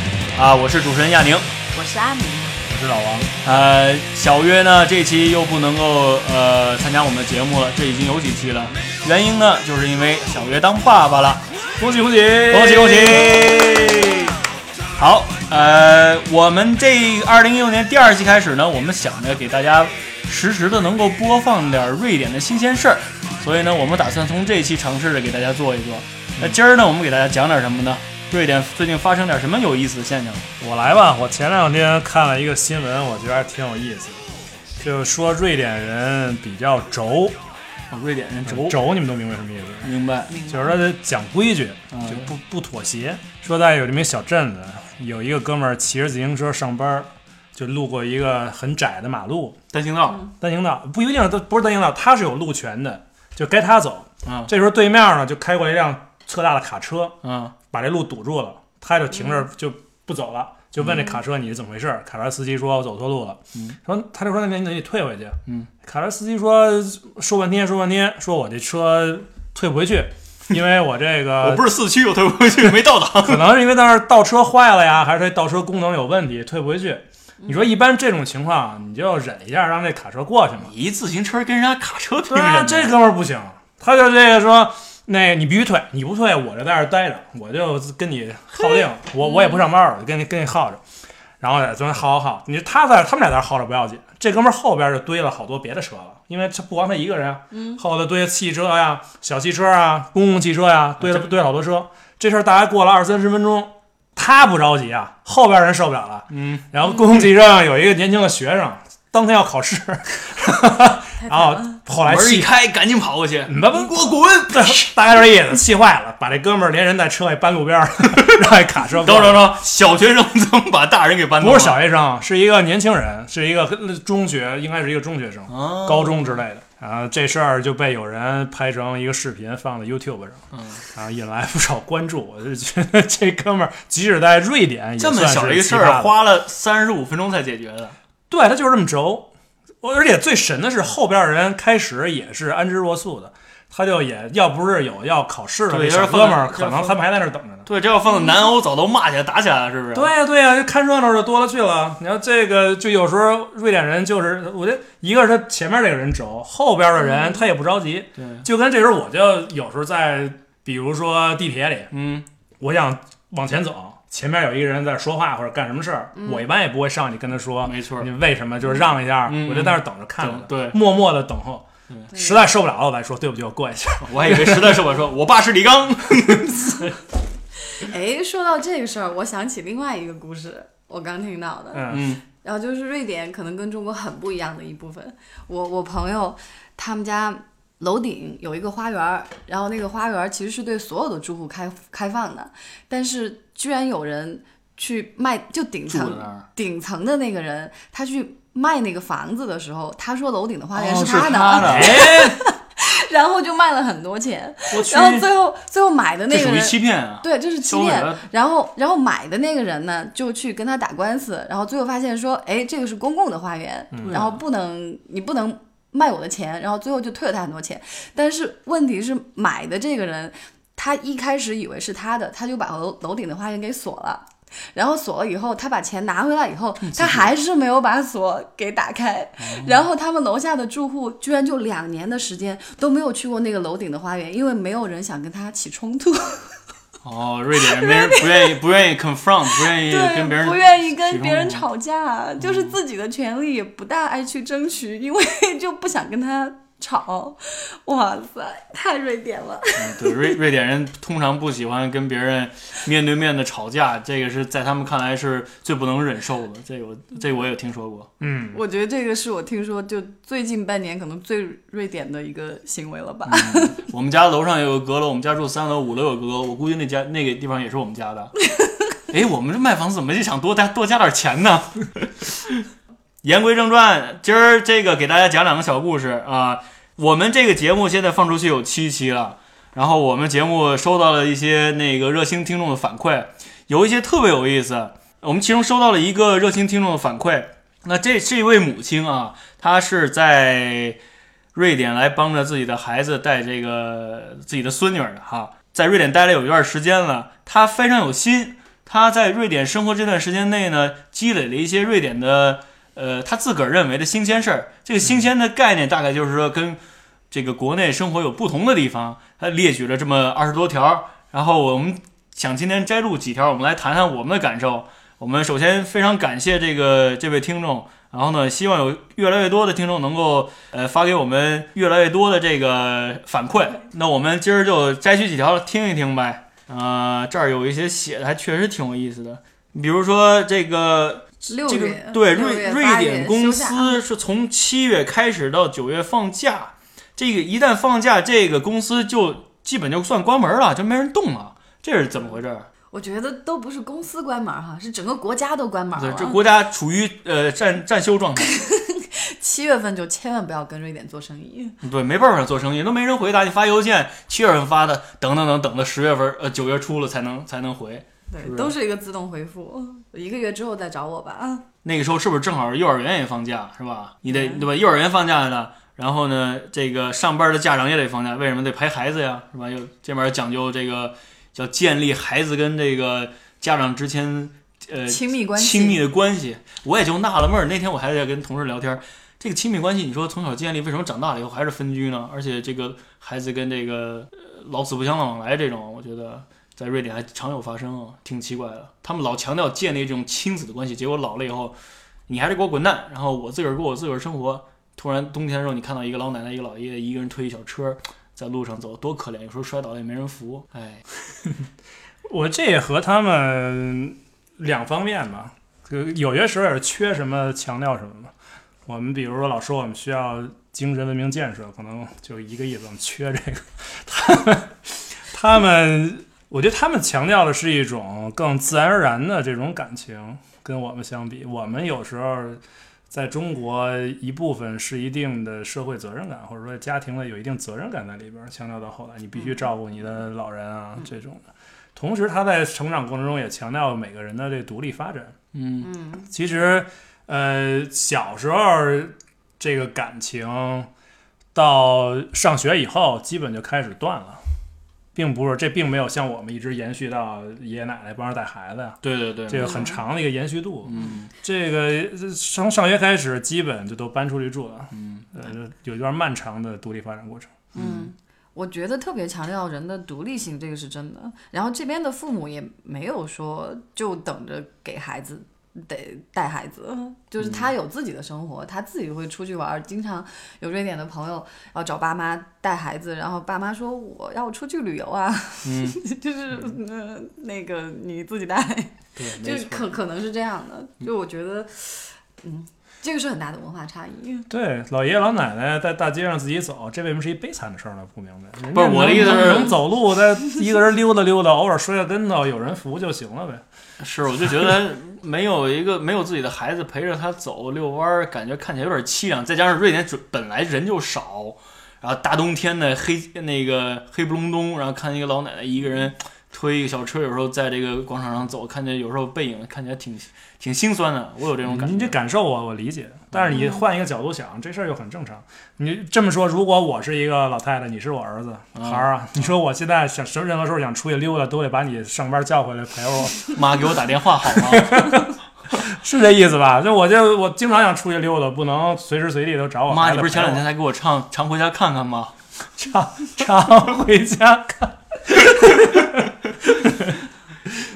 啊，我是主持人亚宁，我是阿明，我是老王。呃，小约呢这期又不能够呃参加我们的节目了，这已经有几期了。原因呢，就是因为小约当爸爸了，恭喜恭喜恭喜恭喜！好，呃，我们这二零一六年第二季开始呢，我们想着给大家实时的能够播放点瑞典的新鲜事儿，所以呢，我们打算从这期尝试着给大家做一做。嗯那今儿呢，我们给大家讲点什么呢？瑞典最近发生点什么有意思的现象？我来吧，我前两天看了一个新闻，我觉得还挺有意思的，就是说瑞典人比较轴，哦瑞典人轴嗯轴轴你们都明白什么意思？明白，就是说他讲规矩，嗯就不不妥协。说在有这么一小镇子，有一个哥们儿骑着自行车上班儿，就路过一个很窄的马路，单行道嗯单行道不一定都不是单行道，他是有路权的，就该他走。嗯这时候对面呢就开过一辆特大的卡车，嗯，把这路堵住了，他就停这儿就不走了，就问这卡车你是怎么回事儿？卡车司机说我走错路了，嗯说他就说那你得退回去，嗯，卡车司机说说半天说半天，说我这车退不回去，因为我这个 我不是四驱，我退不回去，没到档。可能是因为当时倒车坏了呀，还是这倒车功能有问题，退不回去。你嗯说一般这种情况，你就忍一下，让这卡车过去嘛。 你一自行车跟人家卡车拼对什啊，这哥们儿不行，他就这个说，那你必须退，你不退我就在这儿待着，我就跟你耗定，我我也不上班了，我就跟你跟你耗着，然后在昨天耗耗耗，你他在他们俩在这儿耗着不要紧，这哥们儿后边就堆了好多别的车了，因为他不光他一个人啊，嗯后头堆汽车呀、小汽车啊、公共汽车呀，堆了堆了好多车，这事儿大概过了二三十分钟。他不着急啊，后边人受不了了。嗯，然后公共汽车上有一个年轻的学生，当天要考试，哦太惨然后了，后来门气嗯一开，赶紧跑过去，你他妈给我滚！对，大概这意思，气坏了，把这哥们儿连人带车给搬路边 儿，让这卡车过等等等，小学生怎么把大人给搬走？不是小学生，是一个年轻人，是一个中学，应该是一个中学生，啊，高中之类的。然后这事儿就被有人拍成一个视频放在 YouTube 上，嗯然后引来不少关注。我就觉得这哥们儿即使在瑞典也这算么是小的一个事奇葩儿，啊了花了三十五分钟才解决的。对他就是这么轴。我而且最神的是后边儿人开始也是安之若素的，他就也要不是有要考试的对那要小是哥放们儿，在可要能放他们还在那儿等着呢。对，这要放嗯到南欧，早都骂起来、打起来了，是不是？对呀、对呀、啊就看热闹就多了去了。你看这个，就有时候瑞典人就是，我觉得一个是他前面这个人轴，后边的嗯人他也不着急。对，就跟这时候我就有时候在，比如说地铁里，嗯，我想往前走，前面有一个人在那说话或者干什么事儿，嗯我一般也不会上去跟他说没错啊你，为什么，就是让一下，嗯我就在那儿等着看着他，对，默默的等候。对实在受不了了，我再说对不起，我过一下。我还以为实在是我说，我爸是李刚，哎，说到这个事儿，我想起另外一个故事，我刚听到的，嗯，嗯，然后就是瑞典可能跟中国很不一样的一部分。我我朋友他们家楼顶有一个花园儿，然后那个花园儿其实是对所有的住户开开放的，但是居然有人去卖，就顶住在层那儿，顶层的那个人，他去卖那个房子的时候，他说楼顶的花园哦他的，他的，哎， 然后就卖了很多钱，我去 然，后最后最后买的那这个属于人。欺骗啊！对，这是欺收尾骗了。然后，然后买的那个人呢，就去跟他打官司，然后最后发现说，哎，这个是公共的花园，然后不能，你不能卖我的钱，然后最后就退了他很多钱。但是问题是，买的这个人，他一开始以为是他的，他就把楼楼顶的花园给锁了。然后锁了以后，他把钱拿回来以后，他还是没有把锁给打开。然后他们楼下的住户居然就两年的时间都没有去过那个楼顶的花园，因为没有人想跟他起冲突。哦， 瑞典人没人不愿意，不愿意 confront，不愿意跟别人不愿意跟起别人冲吵架，嗯就是自己的权利也不大爱去争取，因为 就不想跟他吵。哇塞，太瑞典了！嗯对，瑞瑞典人通常不喜欢跟别人面对面的吵架，这个是在他们看来是最不能忍受的。这个我这个我也听说过。嗯，我觉得这个是我听说就最近半年可能最瑞典的一个行为了吧。嗯我们家楼上有个阁楼，我们家住三楼，五楼有阁楼，我估计那家那个地方也是我们家的。哎，我们这卖房子怎么就想多加多加点钱呢？言归正传，今儿这个给大家讲两个小故事啊、我们这个节目现在放出去有七期了，然后我们节目收到了一些那个热心听众的反馈，有一些特别有意思。我们其中收到了一个热心听众的反馈，那这这位母亲啊，她是在瑞典来帮着自己的孩子带这个自己的孙女儿的哈，在瑞典待了有一段时间了，他非常有心。他在瑞典生活这段时间内呢，积累了一些瑞典的呃他自个儿认为的新鲜事儿。这个新鲜的概念大概就是说跟这个国内生活有不同的地方。他列举了这么二十多条，然后我们想今天摘录几条，我们来谈谈我们的感受。我们首先非常感谢这个这位听众，然后呢，希望有越来越多的听众能够呃发给我们越来越多的这个反馈。那我们今儿就摘取几条听一听呗。呃，这儿有一些写的还确实挺有意思的，比如说这个六这个月对六瑞月瑞八月典公休假司是从七月开始到九月放假，这个一旦放假，这个公司就基本就算关门了，就没人动了。这是怎么回事儿？我觉得都不是公司关门儿哈，是整个国家都关门儿对，这了。国家处于呃战战休状态，七月份就千万不要跟瑞典做生意。对，没办法做生意，都没人回答。你发邮件，七月份发的，等等等等到十月份呃九月初了才能才能回。对，是都是一个自动回复，一个月之后再找我吧啊。那个时候是不是正好幼儿园也放假是吧？你得嗯对吧？幼儿园放假的，然后呢，这个上班的家长也得放假，为什么得陪孩子呀？是吧？又这边讲究这个叫建立孩子跟这个家长之间呃亲密关系，亲密的关系，我也就纳了闷儿。那天我还在跟同事聊天儿，这个亲密关系，你说从小建立，为什么长大了以后还是分居呢？而且这个孩子跟这个呃老死不相往来这种，我觉得在瑞典还常有发生啊，挺奇怪的。他们老强调建立这种亲子的关系，结果老了以后，你还是给我滚蛋，然后我自个儿过我自个儿生活。突然冬天的时候，你看到一个老奶奶、一个老爷爷一个人推一小车儿在路上走，多可怜！有时候摔倒了也没人扶，哎，我这也和他们两方面吧，呃有些时候也是缺什么强调什么嘛。我们比如说老说我们需要精神文明建设，可能就一个意思，我们缺这个。 他们，他们，我觉得他们强调的是一种更自然而然的这种感情，跟我们相比，我们有时候。在中国，一部分是一定的社会责任感，或者说家庭的有一定责任感在里边儿。强调到后来，你必须照顾你的老人啊，嗯这种的。同时，他在成长过程中也强调每个人的这独立发展。嗯嗯，其实，呃，小时候这个感情到上学以后，基本就开始断了，并不是这并没有像我们一直延续到爷爷奶奶帮着带孩子呀，对对对，这个很长的一个延续度。嗯这个这从上学开始，基本就都搬出去住了，嗯呃，就有一段漫长的独立发展过程。嗯，我觉得特别强调人的独立性，这个是真的。然后这边的父母也没有说就等着给孩子得带孩子，就是嗯他有自己的生活，他自己会出去玩儿。经常有瑞典的朋友要找爸妈带孩子，然后爸妈说我要出去旅游啊，嗯， 就是、呃、那个你自己带。对，就没是错。可可能是这样的，就我觉得，嗯，这个是很大的文化差异。对，老爷爷老奶奶在大街上自己走，这为什么是一悲惨的事儿呢？不明白。人不是家我的能意思能是能走路，在一个人溜达溜达，偶尔摔个跟头，有人扶就行了呗。是，我就觉得没有一个没有自己的孩子陪着他走遛弯儿，感觉看起来有点凄凉。再加上瑞典准本来人就少，然后大冬天的黑那个黑不隆冬，然后看一个老奶奶一个人推一个小车，有时候在这个广场上走，看见有时候背影看起来挺挺心酸的。我 有这种感觉。嗯嗯你这感受我我理解，但是你换一个角度想，这事儿又很正常。你这么说，如果我是一个老太太，你是我儿子，嗯孩儿啊，你说我现在想什么任何时候想出去溜达，都得把你上班叫回来陪我， 妈给我打电话好 吗？是这意思吧？就我就我经常想出去溜达，不能随时随地都找我妈，孩你子陪我。不是前两天才给我唱《常回家看看》吗？常常回家看？